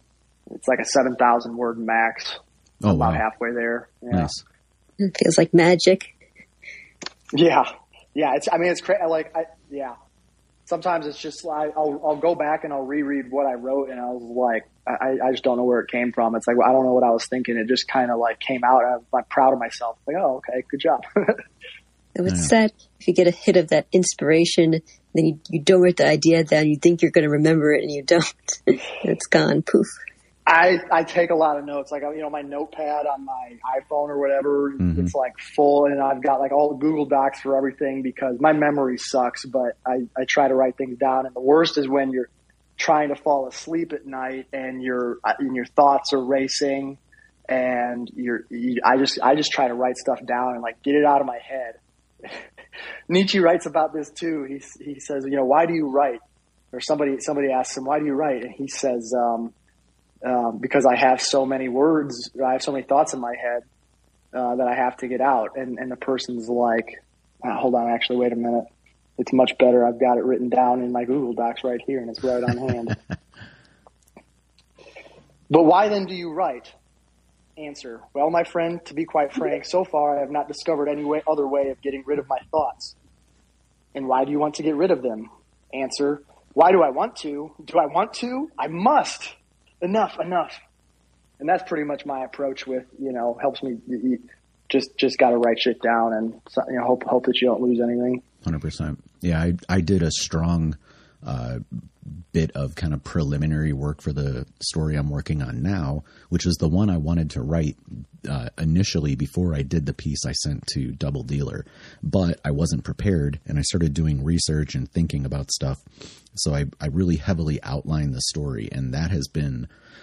it's like a 7,000 word max. Oh, about wow. halfway there. Yeah. Nice. It feels like magic. Yeah. yeah, it's. I mean, it's crazy. Like, I yeah. Sometimes it's just like I'll I'll go back and I'll reread what I wrote, and I was like, I, I just don't know where it came from. It's like well, I don't know what I was thinking. It just kind of like came out. I'm like proud of myself. Like, oh, okay, good job. And what's sad if you get a hit of that inspiration, then you, you don't write the idea down. You think you're going to remember it, and you don't. it's gone. Poof. I, I take a lot of notes. Like, you know, my notepad on my iPhone or whatever, mm-hmm. it's like full and I've got like all the Google Docs for everything because my memory sucks, but I, I try to write things down. And the worst is when you're trying to fall asleep at night and your, and your thoughts are racing and you're, you, I just, I just try to write stuff down and like get it out of my head. Nietzsche writes about this too. He, he says, you know, why do you write? Or somebody, somebody asks him, why do you write? And he says, um, um, because I have so many words, I have so many thoughts in my head uh, that I have to get out. And, and the person's like, oh, hold on, actually, wait a minute. It's much better. I've got it written down in my Google Docs right here, and it's right on hand. but why then do you write? Answer. Well, my friend, to be quite frank, so far I have not discovered any way, other way of getting rid of my thoughts. And why do you want to get rid of them? Answer. Why do I want to? Do I want to? I must enough, enough. And that's pretty much my approach with, you know, helps me just, just got to write shit down and, you know, hope, hope that you don't lose anything. 100%. Yeah. I, I did a strong, uh, bit of kind of preliminary work for the story I'm working on now, which is the one I wanted to write uh, initially before I did the piece I sent to Double Dealer. But I wasn't prepared and I started doing research and thinking about stuff. So I, I really heavily outlined the story, and that has been